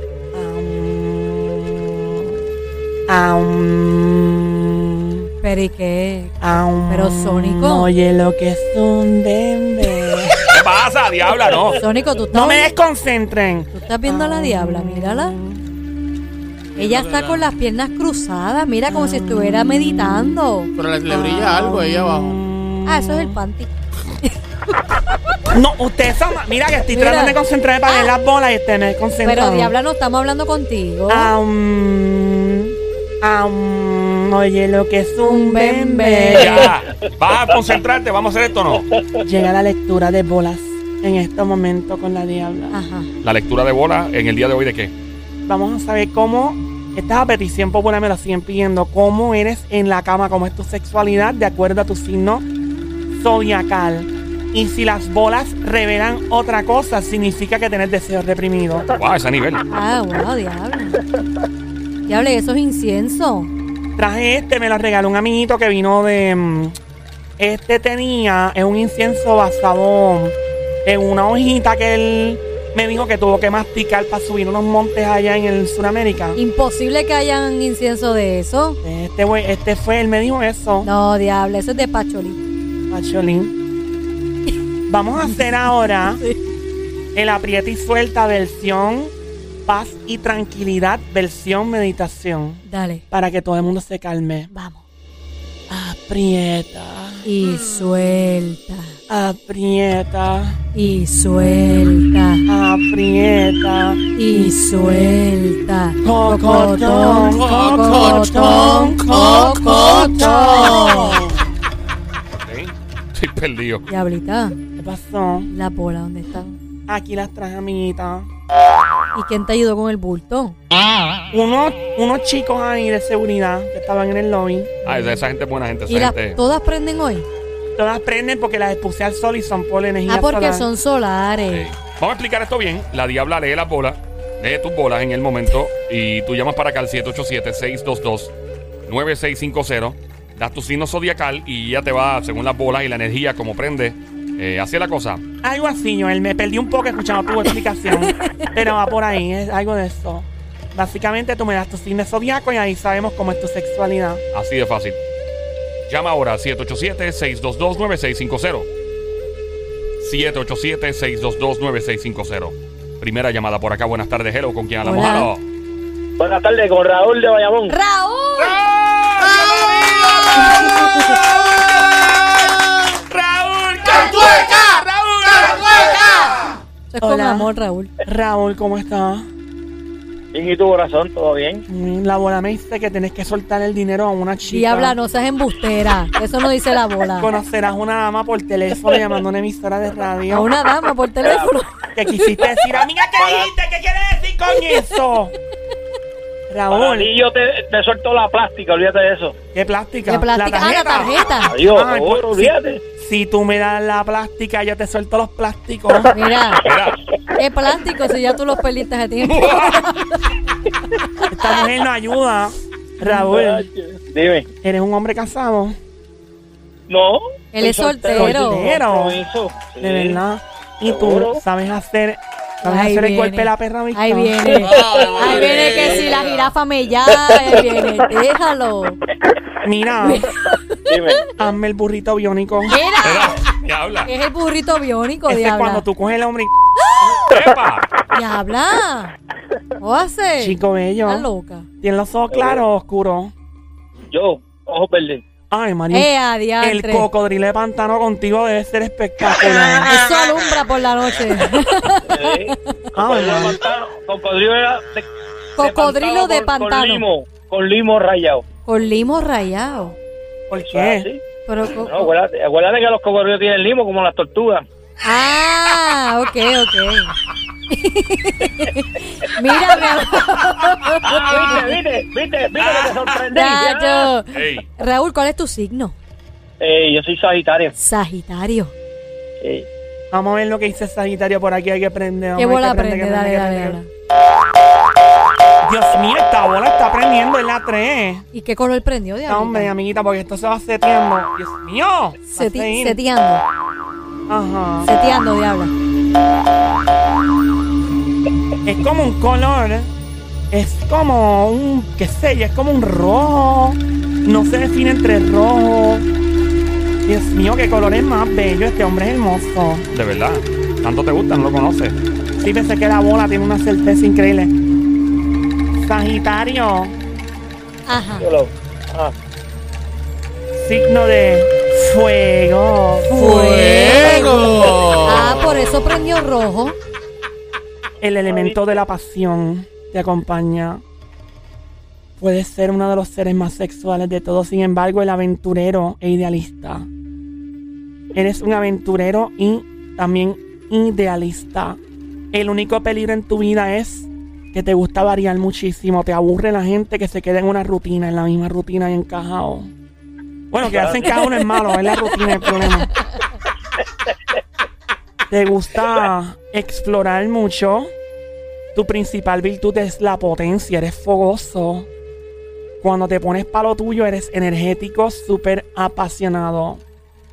Aum, Pero ¿y qué? aum, Pero Sónico. Oye, lo que es un bebé. ¿Qué pasa, diabla? No. Sónico, tú estás, No me desconcentren. tú estás viendo a la diabla, mírala. Ah. Ella está con las piernas cruzadas, mira como si estuviera meditando. Pero le, le brilla algo ahí abajo. Ah, eso es el panty. No, ustedes son. Mira que estoy Mira. Ah. tratando de concentrarme para ver las bolas y este me desconcentrado. Pero diabla, no estamos hablando contigo. Ah. Aum, aum, oye, lo que es un Un bebé. bembé. Ya. Vas a concentrarte. Vamos a hacer esto o no. Llega la lectura de bolas en este momento con la diabla. Ajá. La lectura de bola en el día de hoy de qué? Vamos a saber cómo. Esta petición popular me la siguen pidiendo. ¿Cómo eres en la cama? ¿Cómo es tu sexualidad de acuerdo a tu signo zodiacal? Y si las bolas revelan otra cosa, significa que tenés deseos reprimidos. Wow, ese nivel. Ah, wow, diabla. Diabla, ¿y eso es incienso. Traje este, me lo regaló un amiguito que vino de. mm, Este tenía, es un incienso basado en una hojita que él me dijo que tuvo que masticar para subir unos montes allá en el Sudamérica. Imposible que hayan incienso de eso. Este, güey- este fue, él me dijo eso. No, diabla, eso es de pacholí. Pacholín. Ah, Vamos a hacer ahora el apriete y suelta versión paz y tranquilidad, versión meditación, Dale, para que todo el mundo se calme. vamos. Aprieta, Y suelta, aprieta, y suelta, aprieta. y suelta. Cocotón, cocotón, cocotón. Ok. Estoy perdido. Diablita, ¿Qué pasó? la bola, ¿dónde están? Aquí las traje, amiguita. ¿Y quién te ayudó con el bulto? Unos, unos chicos ahí de seguridad que estaban en el lobby. Ah, esa, esa gente es buena gente. Esa ¿Y las, gente. todas prenden hoy? Todas prenden porque las expuse al sol y son por energía Ah, porque solar. son Sí. solares. Vamos a explicar esto bien. La diabla lee las bolas, lee tus bolas en el momento y tú llamas para acá al 787-622-9650. Das tu signo zodiacal y ya te va, según las bolas y la energía, como prende, eh, hacia la cosa. Algo así, Joel. Me perdí un poco escuchando tu explicación. pero va por ahí, es algo de eso. Básicamente tú me das tu signo zodiaco y ahí sabemos cómo es tu sexualidad. Así de fácil. Llama ahora al 787-622-9650. 787-622-9650. Primera llamada por acá. Buenas tardes, Hello. ¿Con quién hablamos? Hola. Hello. Buenas tardes, con Raúl de Bayamón. ¡Raúl! ¡Raúl! ¡Cantueca! ¡Cantueca! Eso es con Hola. amor, Raúl. Raúl, ¿cómo estás? Bien, ¿Y tu corazón? ¿Todo bien? Mm, La bola me dice que tenés que soltar el dinero a una chica. Diabla, no seas embustera. Eso no dice la bola. Conocerás una dama por teléfono llamando a una emisora de A radio. una dama por teléfono. Que quisiste decir, amiga, ¿qué dijiste? ¿Qué quieres decir con eso? Para Raúl, ti yo te, te suelto la plástica, olvídate de eso. ¿qué plástica? De plástica. Ah, la tarjeta. Adiós, Ay, pues, seguro, sí. olvídate. Si tú me das la plástica, yo te suelto los plásticos. Mira, Mira, es plástico si ya tú los perdiste hace tiempo. Esta mujer no ayuda. Raúl, Dime. eres un hombre casado. No. Él es soy soltero. Soltero. Compromiso, sí. De verdad. Y tú Seguro. sabes hacer, sabes Ahí hacer el viene. golpe de la perra vista. Ahí viene. Ahí viene que si la jirafa me llama, él viene, déjalo. Mira, Dime. hazme el burrito biónico. Mira, diabla. es el burrito biónico, Ese es diabla. cuando tú coges el hombre y- ¡Epa! Diabla. ¿Cómo hace? Chico bello. Está loca. ¿Tienes los Eh. ojos claros o oscuros? Yo, ojo verde. Ay, María. Eh, el adiantre. cocodrilo de pantano contigo debe ser Ah, espectacular. Eso alumbra por la noche. Sí. Ah, Cocodrilo Ay, de pantano, Cocodrilo era de- de Cocodrilo de con- Con pantano. limo, con limo rayado. Con limo rayado. ¿Por Eso es qué? así. Pero co- No, acuérdate, acuérdate que los cocodrilos tienen limo como las tortugas. Ah, ok, ok. Mira, mi amor. Ah, viste, viste, ¿Viste? ¿Viste que te sorprendí? Rayo. Ey, Raúl, ¿cuál es tu signo? Eh, yo soy Sagitario. Sagitario. Eh, Vamos a ver lo que dice Sagitario por aquí. Hay que prender. vamos ¿Qué a ver bola que prende, aprende? que Dale, prende, que dale, prende. dale. Dios mío, esta bola está prendiendo. Es la 3. ¿Y qué color prendió, No, hombre, diablita? amiguita, porque esto se va seteando. Dios mío. va a Seti- seguir. seteando. Ajá. Seteando, diabla. Es como un color. Es como un, qué sé yo, es como un rojo. No se define entre el rojo. Dios mío, qué color es más bello. Este hombre es hermoso. de verdad. Tanto te gusta, no lo conoces. Sí, pensé que la bola tiene una certeza increíble. Sagitario, Ajá. yo lo- ah, signo de fuego. ¡Fuego! Ah, por eso prendió rojo. El elemento de la pasión te acompaña. Puedes ser uno de los seres más sexuales de todos, sin embargo, el aventurero e idealista. Eres un aventurero y también idealista. El único peligro en tu vida es que te gusta variar muchísimo. Te aburre la gente que se queda en una rutina, en la misma rutina y encajado. Bueno, que hacen cada uno es malo, es la rutina el problema. Te gusta explorar mucho. Tu principal virtud es la potencia, eres fogoso. Cuando te pones palo tuyo, eres energético, súper apasionado.